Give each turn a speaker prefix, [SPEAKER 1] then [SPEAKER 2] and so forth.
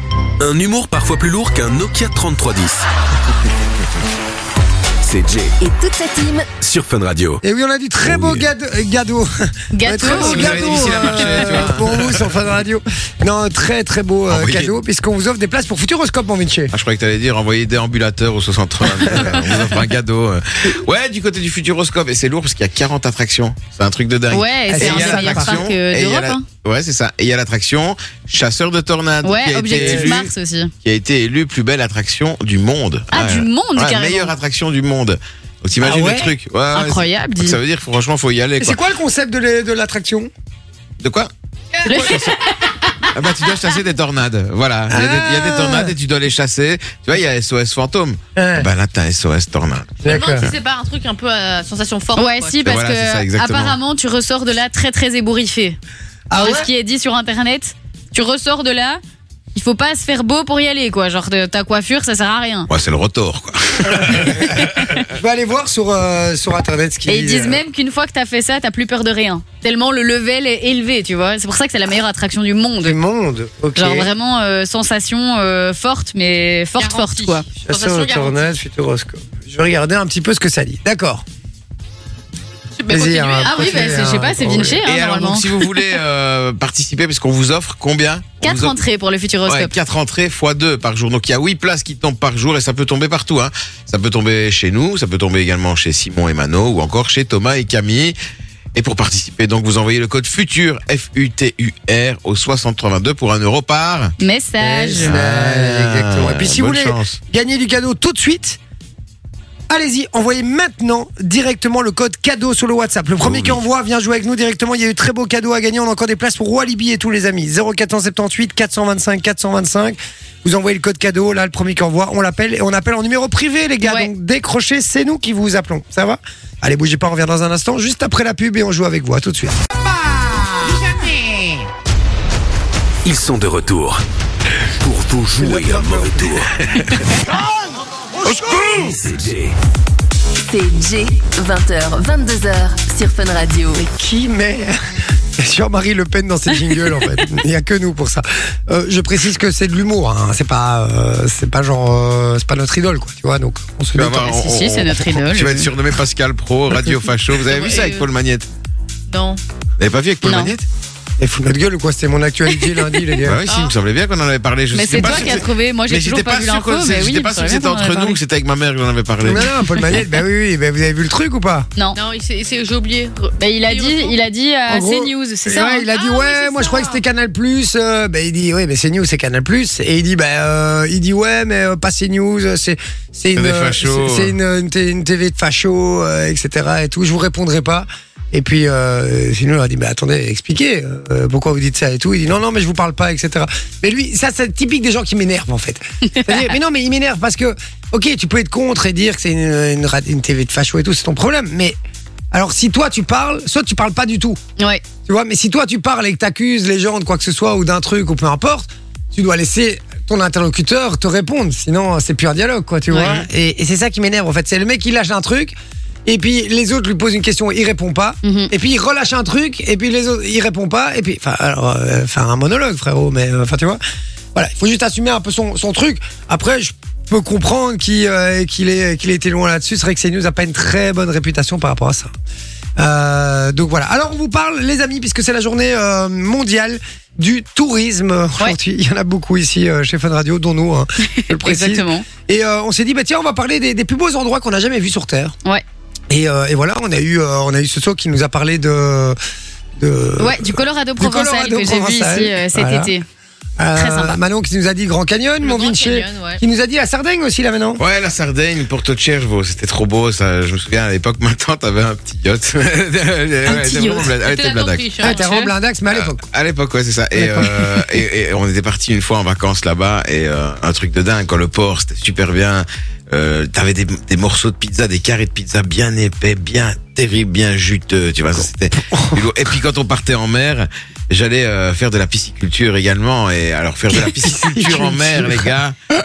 [SPEAKER 1] Un humour parfois plus lourd qu'un Nokia 3310. C'est Jay
[SPEAKER 2] Et toute sa team.
[SPEAKER 1] sur Fun Radio.
[SPEAKER 3] Et oui, on a du très
[SPEAKER 1] Oh
[SPEAKER 3] beau
[SPEAKER 1] yeah.
[SPEAKER 3] gado- euh, gado. Un
[SPEAKER 4] Gâteau
[SPEAKER 3] très beau
[SPEAKER 5] Si vous avez
[SPEAKER 3] cadeau
[SPEAKER 5] des missiles à marcher,
[SPEAKER 3] euh,
[SPEAKER 5] tu vois.
[SPEAKER 3] pour vous sur Fun Radio. Non, un très très beau euh,
[SPEAKER 5] Envoyez.
[SPEAKER 3] cadeau puisqu'on vous offre des places pour Futuroscope, mon Vinci.
[SPEAKER 5] Ah, je croyais que t'allais dire envoyer des ambulateurs au 63. euh, on vous offre un cadeau. euh. Ouais, du côté du Futuroscope. Et c'est lourd parce qu'il y a 40 attractions. C'est un truc de dingue.
[SPEAKER 4] Ouais,
[SPEAKER 3] Ah,
[SPEAKER 4] c'est
[SPEAKER 5] Bah, Et
[SPEAKER 4] un
[SPEAKER 5] il y a
[SPEAKER 4] des meilleurs
[SPEAKER 5] l'attraction-
[SPEAKER 4] parcs
[SPEAKER 5] et
[SPEAKER 4] euh,
[SPEAKER 5] il y a
[SPEAKER 4] d'Europe.
[SPEAKER 5] la-
[SPEAKER 4] hein.
[SPEAKER 5] Ouais, c'est ça. Et il y a l'attraction Chasseur de tornades. qui
[SPEAKER 4] Ouais,
[SPEAKER 5] a été
[SPEAKER 4] Objectif
[SPEAKER 5] élu-
[SPEAKER 4] Mars aussi.
[SPEAKER 5] qui a été élue plus belle attraction du monde.
[SPEAKER 4] Ah, du monde,
[SPEAKER 5] Ouais,
[SPEAKER 4] carrément.
[SPEAKER 5] meilleure attraction du monde. Donc t'imagines
[SPEAKER 3] Ah ouais
[SPEAKER 5] le truc. Ouais, ouais,
[SPEAKER 4] Incroyable,
[SPEAKER 5] c'est-
[SPEAKER 4] dis.
[SPEAKER 5] Ça veut dire franchement faut y aller
[SPEAKER 3] Et
[SPEAKER 5] quoi.
[SPEAKER 3] C'est quoi le concept de l'é- de l'attraction
[SPEAKER 5] De quoi Ah bah tu dois chasser des tornades. Voilà, il y, a des- il y a des tornades et tu dois les chasser. Tu vois, il y a SOS fantôme.
[SPEAKER 3] Hein,
[SPEAKER 5] Ah Bah là t'as SOS tornade.
[SPEAKER 6] Je me demande
[SPEAKER 3] D'accord.
[SPEAKER 6] si c'est pas un truc un peu à sensation forte.
[SPEAKER 4] Ouais,
[SPEAKER 6] quoi.
[SPEAKER 4] si, parce
[SPEAKER 5] voilà, c'est ça,
[SPEAKER 4] que
[SPEAKER 5] exactement.
[SPEAKER 4] apparemment, tu ressors de là très très ébouriffé.
[SPEAKER 3] Ah
[SPEAKER 4] De
[SPEAKER 3] ouais
[SPEAKER 4] ce qui est dit sur internet, tu ressors de là, il faut pas se faire beau pour y aller, quoi. Genre, de- ta coiffure, ça sert à rien.
[SPEAKER 5] Ouais, c'est le rotor quoi.
[SPEAKER 3] Je vais aller voir sur, euh, sur internet ce qu'ils
[SPEAKER 4] Et ils disent
[SPEAKER 3] euh,
[SPEAKER 4] même qu'une fois que t'as fait ça, t'as plus peur de rien. Tellement le level est élevé, tu vois. C'est pour ça que c'est la meilleure attraction du
[SPEAKER 3] du
[SPEAKER 4] monde.
[SPEAKER 3] monde. Ok.
[SPEAKER 4] Genre vraiment euh, sensation euh, forte, mais forte,
[SPEAKER 6] Garantie.
[SPEAKER 4] forte, quoi.
[SPEAKER 3] Chasseur
[SPEAKER 6] Sensation
[SPEAKER 3] de
[SPEAKER 6] garantie.
[SPEAKER 3] tornades, futuroscope. Je vais regarder un petit peu ce que ça dit. D'accord.
[SPEAKER 6] Mais
[SPEAKER 3] Vas-y,
[SPEAKER 6] continuez.
[SPEAKER 3] hein,
[SPEAKER 4] Ah oui, bah,
[SPEAKER 3] continuez,
[SPEAKER 4] c'est- je sais
[SPEAKER 3] hein,
[SPEAKER 4] pas, c'est
[SPEAKER 3] continuez.
[SPEAKER 4] Vinci, hein,
[SPEAKER 5] euh, oh, Et alors
[SPEAKER 4] normalement.
[SPEAKER 5] donc si vous voulez euh, participer parce qu'on vous offre combien On
[SPEAKER 4] 4
[SPEAKER 5] vous offre-
[SPEAKER 4] entrées pour le Futuroscope.
[SPEAKER 5] Ouais, 4 entrées fois 2 par jour. Donc il y a 8 places qui tombent par jour et ça peut tomber partout. Hein. Ça peut tomber chez nous, ça peut tomber également chez Simon et Mano ou encore chez Thomas et Camille. Et pour participer, donc vous envoyez le code FUTUR, F-U-T-U-R, au 6322 pour un euro par.
[SPEAKER 4] Message.
[SPEAKER 3] Message. exactement. Et puis si vous
[SPEAKER 5] Ah, bonne
[SPEAKER 3] voulez
[SPEAKER 5] chance.
[SPEAKER 3] Gagnez du cadeau tout de suite. Allez-y, envoyez maintenant directement le code cadeau sur le WhatsApp. Le premier
[SPEAKER 5] oui.
[SPEAKER 3] qui envoie vient jouer avec nous directement. Il y a eu très beau cadeau à gagner. On a encore des places pour Walibi et tous les amis. 0478 425 425. Vous envoyez le code cadeau. Là, le premier qui envoie, on l'appelle et on appelle en numéro privé, les gars.
[SPEAKER 4] Ouais.
[SPEAKER 3] Donc décrochez, c'est nous qui vous appelons. Ça va Allez, bougez pas, on revient dans un instant, juste après la pub et on joue avec vous. À tout de suite.
[SPEAKER 1] Ils sont de retour pour vous jouer un mauvais tour. C'est Jay.
[SPEAKER 2] C'est J, 20h, 22h sur Fun Radio.
[SPEAKER 3] qui met Jean-Marie Le Pen dans ses jingles en fait. Il n'y a que nous pour ça. Euh, je précise que c'est de l'humour, hein. c'est pas, euh, c'est pas genre, euh, c'est pas notre idole quoi, tu vois. Donc on se
[SPEAKER 5] Tu vas
[SPEAKER 3] détend.
[SPEAKER 5] voir,
[SPEAKER 4] Si, si, c'est notre idole.
[SPEAKER 5] Tu vas être surnommé Pascal Pro, Radio Facho. Vous avez vu ça avec Paul Magnette
[SPEAKER 6] Non.
[SPEAKER 5] Vous n'avez pas vu avec Paul
[SPEAKER 4] Non.
[SPEAKER 5] Magnette
[SPEAKER 3] Et fous de notre gueule ou quoi C'était mon actualité lundi les
[SPEAKER 5] Bah
[SPEAKER 3] gars.
[SPEAKER 5] oui, si, il me semblait bien qu'on en avait parlé. Je
[SPEAKER 4] Mais
[SPEAKER 5] sais
[SPEAKER 4] c'est
[SPEAKER 5] pas
[SPEAKER 4] toi
[SPEAKER 5] si
[SPEAKER 4] qui as
[SPEAKER 5] c'est-
[SPEAKER 4] trouvé. Moi, j'ai
[SPEAKER 5] Mais
[SPEAKER 4] toujours
[SPEAKER 5] j'étais
[SPEAKER 4] pas
[SPEAKER 5] pas
[SPEAKER 4] vu
[SPEAKER 5] sûr
[SPEAKER 4] l'info.
[SPEAKER 5] que
[SPEAKER 4] mais oui,
[SPEAKER 5] j'étais
[SPEAKER 4] il me
[SPEAKER 5] pas sûr que
[SPEAKER 4] semblait
[SPEAKER 5] c'était
[SPEAKER 4] bien qu'on en
[SPEAKER 5] entre
[SPEAKER 4] avait
[SPEAKER 5] nous, que
[SPEAKER 4] parlé.
[SPEAKER 5] c'était avec ma mère qu'on en avait parlé.
[SPEAKER 3] Non, non, Paul Magnette, ben oui, oui, ben vous avez vu le truc ou pas
[SPEAKER 4] Non.
[SPEAKER 6] Non, il s'est- il s'est- j'ai oublié. Re-
[SPEAKER 4] Bah, il a dit, il a dit
[SPEAKER 3] En
[SPEAKER 4] à
[SPEAKER 3] gros,
[SPEAKER 4] CNews, c'est ça.
[SPEAKER 3] Ouais,
[SPEAKER 4] hein
[SPEAKER 3] il a dit ouais,
[SPEAKER 6] Ah oui, c'est
[SPEAKER 3] moi je
[SPEAKER 6] ça.
[SPEAKER 3] croyais que c'était Canal Plus. ben il dit ouais, mais c'est News, c'est Canal Plus. Et il dit ben euh, il dit ouais, mais euh, pas c'est News, c'est c'est une
[SPEAKER 5] des
[SPEAKER 3] euh,
[SPEAKER 5] fachos.
[SPEAKER 3] c'est c'est une, une t- une TV de facho, euh, etc. Et tout. Je vous répondrai pas. Et puis euh, sinon on leur dit ben attendez, expliquez euh, pourquoi vous dites ça et tout. Il dit non non, mais je vous parle pas, etc. Mais lui, ça c'est typique des gens qui m'énervent en fait. C'est-à-dire, mais non, mais il m'énerve parce que ok, tu peux être contre et dire que c'est une, une ra- une TV de facho et tout, c'est ton problème. Mais alors si toi tu parles, soit tu parles pas du tout.
[SPEAKER 4] Ouais.
[SPEAKER 3] Tu vois, mais si toi tu parles et que t'accuses les gens de quoi que ce soit ou d'un truc ou peu importe, tu dois laisser ton interlocuteur te répondre, sinon euh, c'est plus un dialogue, quoi, tu vois.
[SPEAKER 4] Ouais.
[SPEAKER 3] Et, et c'est ça qui m'énerve en fait. C'est le mec qui lâche un truc. Et puis les autres lui posent une question, il répond pas.
[SPEAKER 4] Mhm.
[SPEAKER 3] Et puis il relâche un truc, et puis les autres, il répond pas. Et puis, enfin, alors, euh, faire un monologue, frérot, mais euh, enfin, tu vois. Voilà, il faut juste assumer un peu son, son truc. Après, je peux comprendre qu'il euh, qu'il ait- qu'il ait été loin là-dessus. C'est vrai que CNews a pas une très bonne réputation par rapport à ça. Euh, donc voilà. Alors on vous parle, les amis, puisque c'est la journée euh, mondiale du tourisme euh, aujourd'hui. Il y en a beaucoup ici euh, chez Fun Radio, dont nous, hein, je le précise.
[SPEAKER 4] Exactement.
[SPEAKER 3] Et euh, on s'est dit, bah tiens, on va parler des, des plus beaux endroits qu'on n'a jamais vus sur Terre.
[SPEAKER 4] Ouais.
[SPEAKER 3] Et, euh, et voilà, on a eu, euh, on a eu Soso qui nous a parlé de. de
[SPEAKER 4] Ouais, du Colorado
[SPEAKER 3] Euh, Du
[SPEAKER 4] provençal
[SPEAKER 3] Colorado
[SPEAKER 4] que j'ai vu ici
[SPEAKER 3] provençal.
[SPEAKER 4] euh, cet
[SPEAKER 3] Voilà.
[SPEAKER 4] été.
[SPEAKER 3] euh,
[SPEAKER 4] très sympa.
[SPEAKER 3] Manon qui nous a dit Grand Canyon,
[SPEAKER 6] Le
[SPEAKER 3] mon
[SPEAKER 6] Grand
[SPEAKER 3] Vinci.
[SPEAKER 6] Canyon, ouais.
[SPEAKER 3] Qui nous a dit la Sardaigne aussi, là maintenant.
[SPEAKER 5] Ouais, la Sardaigne, Porto Cervo, c'était trop beau, ça. Je me souviens, à l'époque, ma tante avait un petit yacht. un
[SPEAKER 4] petit yacht.
[SPEAKER 5] Elle était
[SPEAKER 6] C'était la
[SPEAKER 5] bladac.
[SPEAKER 6] Dante, hein.
[SPEAKER 3] Ah, t'es vraiment blindax, mais à l'époque.
[SPEAKER 5] À l'époque, ouais, c'est ça. Et, euh, et, et on était parti une fois en vacances là-bas et euh, un truc de dingue. Quand le port, c'était super bien. Euh, T'avais des, des morceaux de pizza, des carrés de pizza bien épais, bien terribles, bien juteux. Tu vois, ça, c'était. du lourd. Et puis quand on partait en mer, j'allais euh, faire de la pisciculture également. Et alors faire de la pisciculture en mer, les gars.